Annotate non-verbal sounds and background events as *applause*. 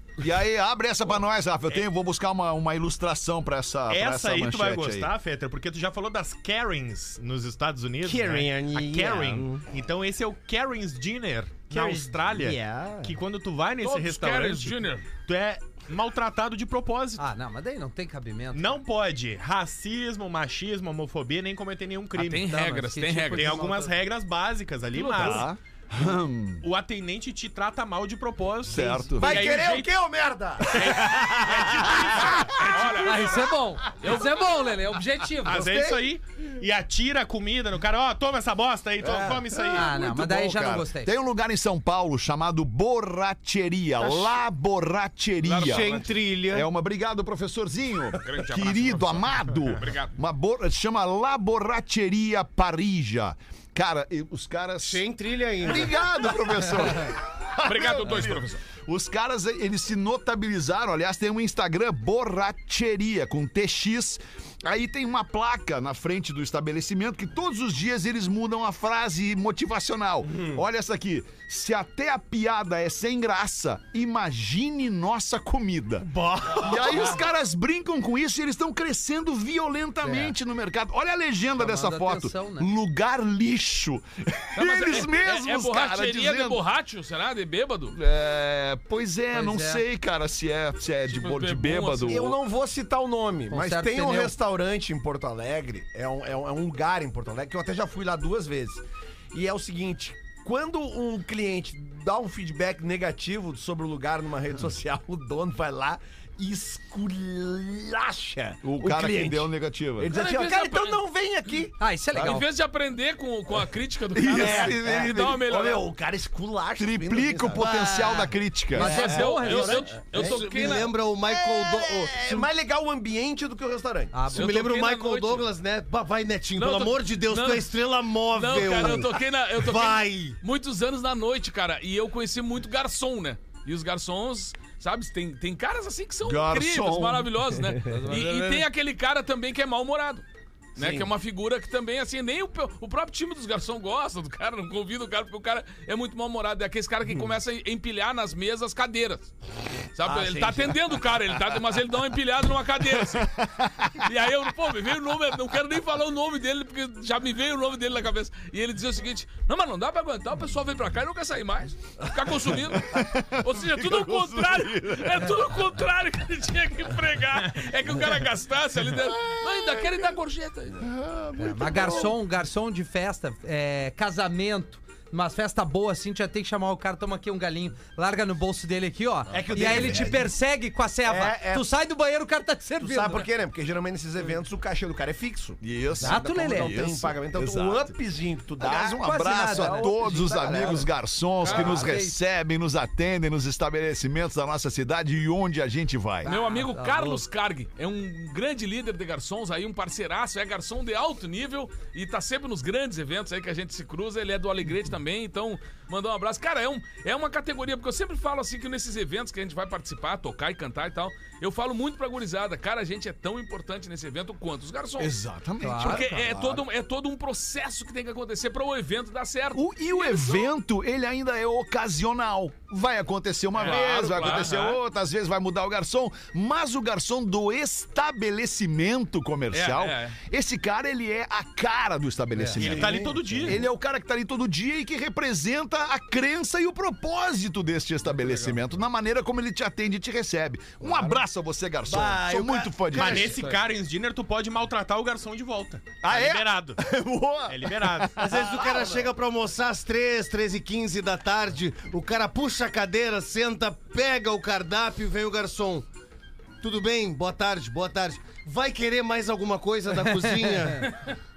E aí, abre essa pra nós, Rafa. Eu tenho, vou buscar uma, uma ilustração pra essa pra Essa aí tu vai manchete aí. gostar, Fetter, porque tu já falou das Karens nos Estados Unidos. Karen, né? A Karen. yeah. Então esse é o Karen's Dinner na Karen, Austrália. yeah. Que quando tu vai nesse Todos querem restaurante, Junior. tu é maltratado de propósito. Ah, não, mas daí não tem cabimento. Não pode racismo, machismo, homofobia, nem cometer nenhum crime. Ah, tem tem mas regras, que tem tipo regras. de- algumas regras básicas ali, Tá, mas o atendente te trata mal de propósito. Certo. E Vai aí querer o o, jeito- quê, ô merda? Ah, isso é bom. Isso é bom, Lele. É objetivo. Às Gostei. vezes isso aí e atira a comida no cara, ó, toma essa bosta aí, toma, come isso aí. Ah, não, mas daí bom, já cara. não gostei. Tem um lugar em São Paulo chamado Borracheria. La Borracheria. Gentrilha. É uma. Obrigado, professorzinho. Grande abraço, Querido, professor. amado. Obrigado. Uma bor... Chama La Borracheria Parija. Cara, e os caras. Gentrilha ainda. Obrigado, professor. *laughs* Obrigado, dois, professor. Os caras, eh, eles se notabilizaram. Aliás, tem um Instagram, Borracheria, com TX. Aí tem uma placa na frente do estabelecimento que todos os dias eles mudam a frase motivacional. Hum. Olha essa aqui. Se até a piada é sem graça, imagine nossa comida. E aí os caras brincam com isso e eles estão crescendo É. violentamente no mercado. Olha a legenda dessa foto. atenção, né? Lugar lixo. Não, mas é- eles mesmos, É, é cara, borracheria de dizendo... borracho, será? De bêbado? É, pois é, Pois não é. sei, cara, se é, se é de, Tipo, bo- de é bom, bêbado. assim. ou- Eu não vou citar o nome, mas Conserta tem um pneu. restaurante em Porto Alegre, é um, é um- é um lugar em Porto Alegre, que eu até já fui lá duas vezes. E é o seguinte: quando um cliente dá um feedback negativo sobre o lugar numa Ah. rede social, *laughs* o dono vai lá e esculacha O, tá cara cliente. que deu negativa. Ele diz Cara, assim, ó, às vezes cara, a- então não vem aqui. Ah, isso é Em legal. vez de aprender com, com a crítica do cara, ele dá uma Ô, melhor. meu, o cara esculacha. Triplica o potencial da crítica. Mas é, Mas bom eu, o eu, eu, restaurante. eu toquei É me na. lembra o Michael Douglas. É mais legal o ambiente do que o restaurante. Ah, Isso bom. me lembra o toquei na Michael noite. Douglas, né? Bah, Vai, Netinho, Não, pelo eu to- amor de Deus, não. tu é estrela móvel. Não, cara, um. eu toquei na. Eu toquei Vai! muitos anos na noite, cara. E eu conheci muito garçom, né? E os garçons, sabe, tem, tem caras assim que são Garçom. incríveis, maravilhosos, né? E, e tem aquele cara também que é mal-humorado. Né, que é uma figura que também, assim, nem o, pe- o próprio time dos garçons gosta do cara, não convida o cara, porque o cara é muito mal-humorado. É aquele cara que começa a empilhar nas mesas as cadeiras. Sabe? ele tá atendendo o cara, ele tá, mas ele dá uma empilhada numa cadeira. assim. E aí eu, pô, me veio o nome, eu não quero nem falar o nome dele, porque já me veio o nome dele na cabeça. E ele dizia o seguinte: Não, mas não dá pra aguentar, o pessoal vem pra cá e não quer sair mais. Ficar consumindo. Ou seja, é tudo ao contrário. É tudo ao contrário que ele tinha que pregar. É que o cara gastasse ali dentro. Não, ainda querem dar gorjeta. É, mas garçom, garçom de festa, é, casamento, umas festa boa assim, tu já tem que chamar o cara, toma aqui um galinho, larga no bolso dele aqui, ó. e aí ele te persegue com a ceva. É, é. Tu sai do banheiro, o cara tá te servindo. Tu sabe por quê, né? Porque geralmente nesses eventos o cachê do cara é fixo. Isso. Exato, Como Lelê. Não tem Isso, pagamento. Então, o exato. upzinho que tu dá. Aliás, um quase abraço nada, a né? todos os Da galera. amigos garçons que nos é isso. recebem, nos atendem nos estabelecimentos da nossa cidade e onde a gente vai. Meu amigo tá Carlos Carg é um grande líder de garçons aí, um parceiraço, é garçom de alto nível e tá sempre nos grandes eventos aí que a gente se cruza. Ele é do Alegrete também, então mandar um abraço. Cara, é, um, é uma categoria, porque eu sempre falo assim que nesses eventos que a gente vai participar, tocar e cantar e tal, eu falo muito pra gurizada, cara, a gente é tão importante nesse evento quanto os garçons. Exatamente. Porque é, todo, é todo um processo que tem que acontecer pra o evento dar certo. O- e o evento, ele ainda é ocasional. Vai acontecer uma Claro, vez, vai claro, acontecer né? outra, às vezes vai mudar o garçom, mas o garçom do estabelecimento comercial, É, é, esse cara, ele é a cara do estabelecimento. Ele tá ali todo dia. Ele é o cara que tá ali todo dia e que representa a crença e o propósito deste estabelecimento, na maneira como ele te atende e te recebe. Um abraço a você, garçom. Bah, Sou eu muito ca- fã disso. Mas nesse Karen's Dinner, tu pode maltratar o garçom de volta. Tá Ah, é? liberado. *laughs* Boa. É liberado. Às vezes o cara chega pra almoçar às 3, 3 e 15 da tarde, o cara puxa a cadeira, senta, pega o cardápio e vem o garçom. Tudo bem? Boa tarde, boa tarde. Vai querer mais alguma coisa da cozinha?